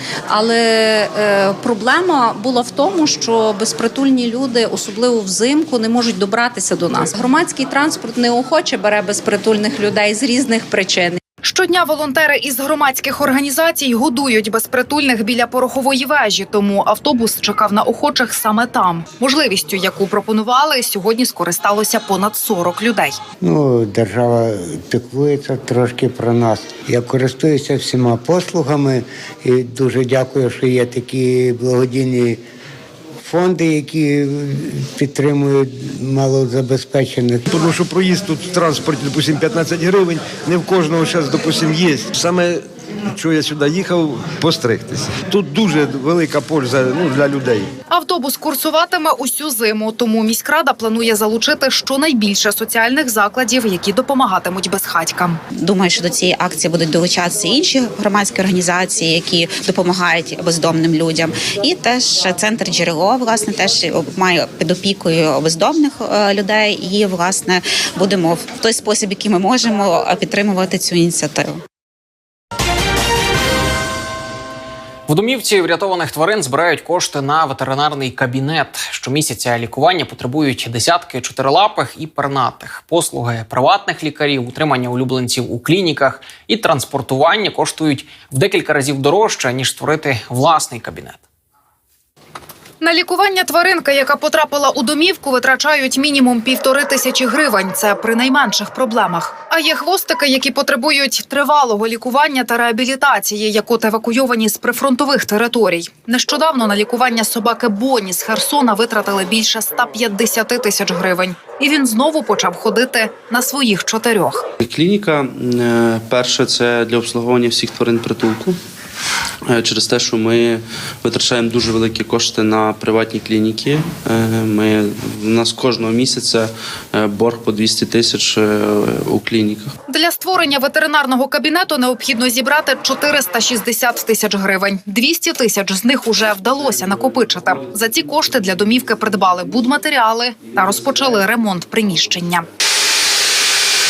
але е, проблема була в тому, що безпритульні люди, особливо взимку, не можуть добратися до нас. Громадський транспорт неохоче бере безпритульних людей з різних причин. Щодня волонтери із громадських організацій годують безпритульних біля порохової вежі, тому автобус чекав на охочих саме там. Можливістю, яку пропонували, сьогодні скористалося понад 40 людей. Ну, держава піклується трошки про нас. Я користуюся всіма послугами і дуже дякую, що є такі благодійні фонди, які підтримують малозабезпечених. Тому що проїзд тут в транспорті, допустим, 15 гривень, не в кожного зараз, допустим, є. Саме що я сюди їхав, постригтися. Тут дуже велика польза ну, для людей. Автобус курсуватиме усю зиму, тому міськрада планує залучити щонайбільше соціальних закладів, які допомагатимуть безхатькам. Думаю, що до цієї акції будуть долучатися інші громадські організації, які допомагають бездомним людям. І теж центр джерело власне теж має під опікою бездомних е, людей. І власне будемо в той спосіб, який ми можемо, е, підтримувати цю ініціативу. В домівці врятованих тварин збирають кошти на ветеринарний кабінет. Щомісяця лікування потребують десятки чотирилапих і пернатих. Послуги приватних лікарів, утримання улюбленців у клініках і транспортування коштують в декілька разів дорожче ніж створити власний кабінет. На лікування тваринка, яка потрапила у домівку, витрачають мінімум півтори тисячі гривень. Це при найменших проблемах. А є хвостики, які потребують тривалого лікування та реабілітації, як от евакуйовані з прифронтових територій. Нещодавно на лікування собаки Боні з Херсона витратили більше 150 тисяч гривень, і він знову почав ходити на своїх чотирьох. Клініка е, перше це для обслуговування всіх тварин притулку. Е, Через те, що ми витрачаємо дуже великі кошти на приватні клініки. Е, Ми в нас кожного місяця е, борг по 200 тисяч у клініках. Для створення ветеринарного кабінету необхідно зібрати 460 тисяч гривень. 200 тисяч з них уже вдалося накопичити. За ці кошти для домівки придбали будматеріали та розпочали ремонт приміщення.